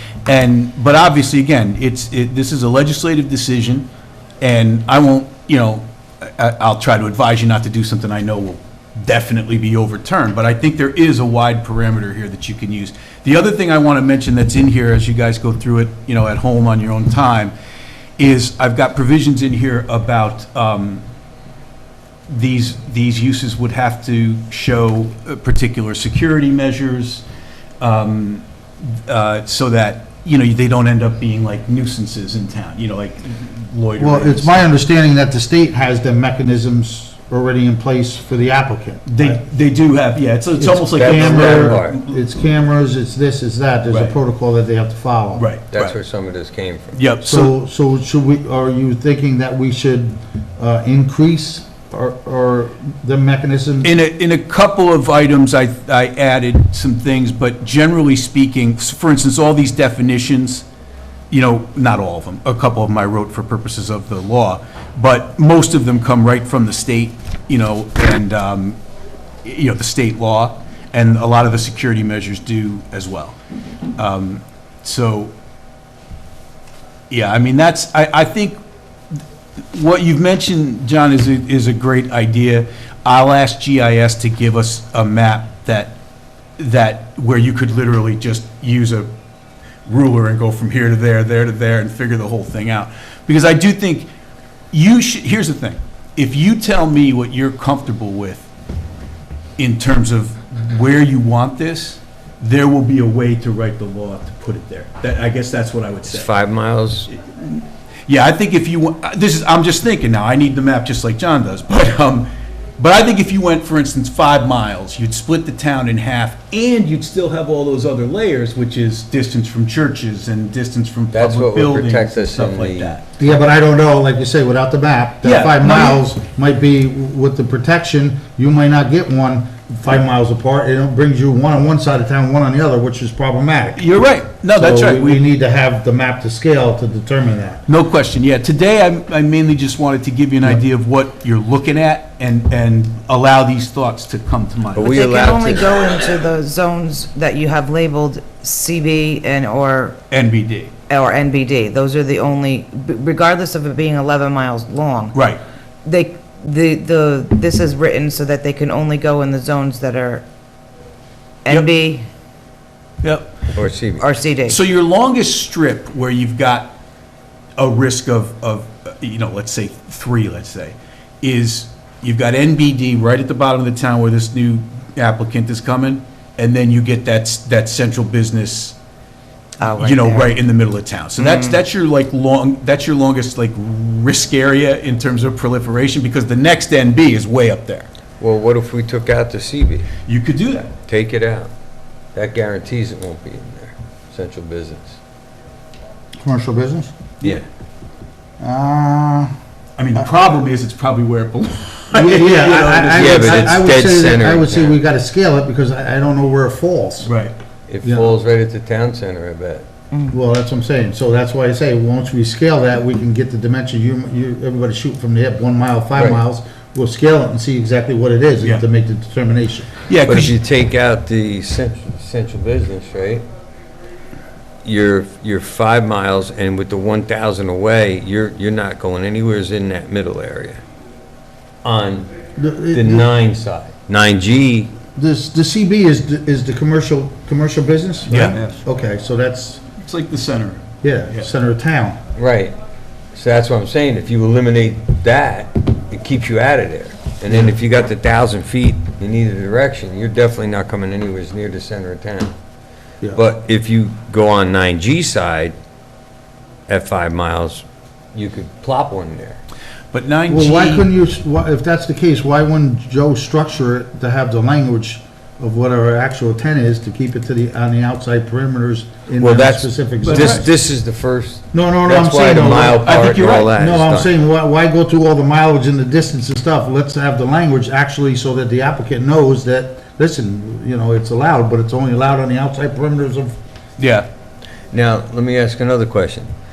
and, but obviously, again, it's, it- this is a legislative decision, and I won't, you know, I- I'll try to advise you not to do something I know will definitely be overturned, but I think there is a wide parameter here that you can use. The other thing I want to mention that's in here, as you guys go through it, you know, at home on your own time, is I've got provisions in here about um, these, these uses would have to show uh, particular security measures, um, uh, so that, you know, they don't end up being like nuisances in town, you know, like loitering. Well, it's my understanding that the state has the mechanisms already in place for the applicant. They, they do have, yeah, it's, it's almost like. a Camera, it's cameras, it's this, it's that, there's a Right. protocol that they have to follow. Right, That's where right. some of this came from. Yep, so, So, so should we, are you thinking that we should uh, increase or, or the mechanism? in a, in a couple of items, I, I added some things, but generally speaking, s- for instance, all these definitions, you know, not all of them, a couple of them I wrote for purposes of the law, but most of them come right from the state, you know, and, um, y- you know, the state law, and a lot of the security measures do as well. Um, So, yeah, I mean, that's, I, I think what you've mentioned, John, is, a- is a great idea. I'll ask GIS to give us a map that, that, where you could literally just use a ruler and go from here to there, there to there, and figure the whole thing out. Because I do think you should, here's the thing, if you tell me what you're comfortable with in terms of where you want this, there will be a way to write the law to put it there. That, I guess that's what I would say. It's five miles, Yeah, I think if you, wa- this is, I'm just thinking now, I need the map just like John does, but, um, but I think if you went, for instance, five miles, you'd split the town in half, and you'd still have all those other layers, which is distance from churches and distance from That's public what would buildings protect and us stuff in like the- that. Yeah, but I don't know, like you say, without the map, Yeah, that five no, you- miles might be, with the protection, you might not get one five miles apart. It brings you one on one side of town, one on the other, which is problematic. You're right, no, that's So right, We we we, need to have the map to scale to determine that. no question, yeah, today, I I mainly just wanted to give you an idea of what you're looking at and, and allow these thoughts to come to mind. But we They can allowed only to- go into the zones that you have labeled CB and or, NBD, or NBD. Those are the only, regardless of it being 11 miles long. right, They, the, the, this is written so that they can only go in the zones that are Yep. NB yep. or CB. or CD. So your longest strip where you've got a risk of, of, uh, you know, let's say three, let's say, is you've got NBD right at the bottom of the town where this new applicant is coming, and then you get that, s- that central business, Oh, you know, there. right Mm. in the middle of town. So that's, that's your like long, that's your longest like risk area in terms of proliferation, because the next NB is way up there. Well, what if we took out the CB? You could do that. Take it out. That guarantees it won't be in there, central business. Commercial business? Yeah. Uh, I mean, the problem is, it's probably where it belongs. Yeah, You know, I- I- I Yeah, would- but I- it's I would dead say that- center I in would say town. we gotta scale it because I, I don't know where it falls. Right. It Yeah. falls right at the town center, I bet. Well, that's what I'm saying. So that's why I say, once we scale that, we can get the dimension, you, you, everybody shoot from the hip, one mile, five Right. miles. We'll scale it and see exactly what it is Yeah. and to make the determination. Yeah, But if because you take out the central, central business, right? You're, you're five miles, and with the 1,000 away, you're, you're not going anywheres in that middle area. On the The, nine side. 9G, this, the CB is, the- is the commercial, commercial business? right? Yeah. Okay, so that's, it's like the center. Yeah. yeah, center of town. Right. So that's what I'm saying, if you eliminate that, it keeps you out of there. And then if you got the thousand feet in either direction, you're definitely not coming anywhere near the center of town. Yeah. But if you go on nine G side at five miles, you could plop one there. But 9G. Well, why couldn't you, s- why- if that's the case, why wouldn't Joe structure it to have the language of what our actual intent is to keep it to the, on the outside perimeters in Well, that that's, specific zone? this, this is the first, No, no, no, I'm that's why saying. the no, mile I think part and you're all right. that is No, I'm done. saying, why, why go through all the mileage and the distance and stuff? Let's have the language actually so that the applicant knows that, listen, you know, it's allowed, but it's only allowed on the outside perimeters of, Yeah. Now, let me ask another question.